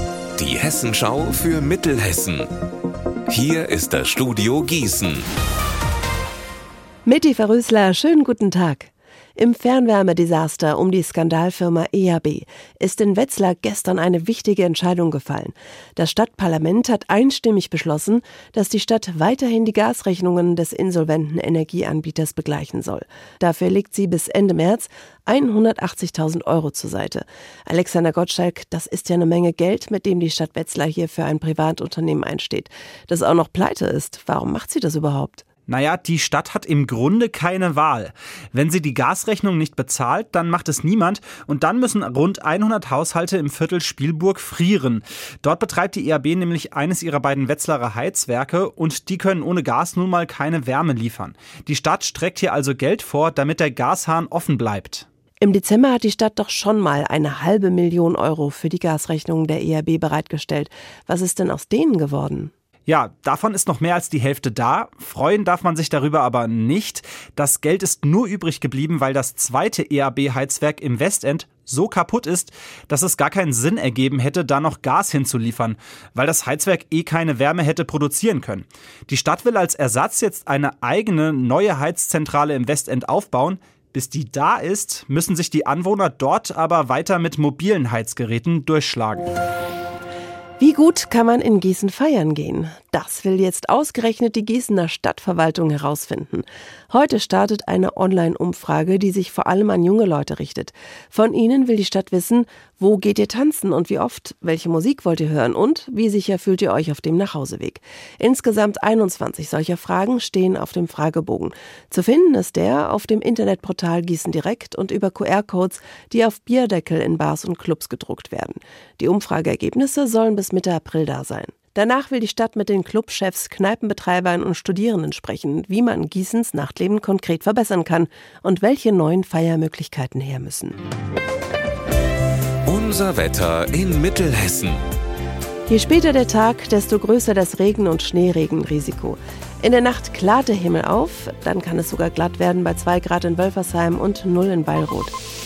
die Hessenschau für Mittelhessen. Hier ist das Studio Gießen. Mitti Verrüßler, schönen guten Tag. Im Fernwärmedesaster um die Skandalfirma EAB ist in Wetzlar gestern eine wichtige Entscheidung gefallen. Das Stadtparlament hat einstimmig beschlossen, dass die Stadt weiterhin die Gasrechnungen des insolventen Energieanbieters begleichen soll. Dafür legt sie bis Ende März 180.000 Euro zur Seite. Alexander Gottschalk, das ist ja eine Menge Geld, mit dem die Stadt Wetzlar hier für ein Privatunternehmen einsteht. Das auch noch pleite ist. Warum macht sie das überhaupt? Naja, die Stadt hat im Grunde keine Wahl. Wenn sie die Gasrechnung nicht bezahlt, dann macht es niemand und dann müssen rund 100 Haushalte im Viertel Spielburg frieren. Dort betreibt die ERB nämlich eines ihrer beiden Wetzlarer Heizwerke und die können ohne Gas nun mal keine Wärme liefern. Die Stadt streckt hier also Geld vor, damit der Gashahn offen bleibt. Im Dezember hat die Stadt doch schon mal eine halbe Million Euro für die Gasrechnung der ERB bereitgestellt. Was ist denn aus denen geworden? Ja, davon ist noch mehr als die Hälfte da. Freuen darf man sich darüber aber nicht. Das Geld ist nur übrig geblieben, weil das zweite EAB-Heizwerk im Westend so kaputt ist, dass es gar keinen Sinn ergeben hätte, da noch Gas hinzuliefern, weil das Heizwerk eh keine Wärme hätte produzieren können. Die Stadt will als Ersatz jetzt eine eigene neue Heizzentrale im Westend aufbauen. Bis die da ist, müssen sich die Anwohner dort aber weiter mit mobilen Heizgeräten durchschlagen. Wie gut kann man in Gießen feiern gehen? Das will jetzt ausgerechnet die Gießener Stadtverwaltung herausfinden. Heute startet eine Online-Umfrage, die sich vor allem an junge Leute richtet. Von ihnen will die Stadt wissen, wo geht ihr tanzen und wie oft, welche Musik wollt ihr hören und wie sicher fühlt ihr euch auf dem Nachhauseweg. Insgesamt 21 solcher Fragen stehen auf dem Fragebogen. Zu finden ist der auf dem Internetportal Gießen Direkt und über QR-Codes, die auf Bierdeckel in Bars und Clubs gedruckt werden. Die Umfrageergebnisse sollen bis Mitte April da sein. Danach will die Stadt mit den Clubchefs, Kneipenbetreibern und Studierenden sprechen, wie man Gießens Nachtleben konkret verbessern kann und welche neuen Feiermöglichkeiten her müssen. Unser Wetter in Mittelhessen. Je später der Tag, desto größer das Regen- und Schneeregenrisiko. In der Nacht klart der Himmel auf, dann kann es sogar glatt werden bei 2 Grad in Wölfersheim und 0 in Beilroth.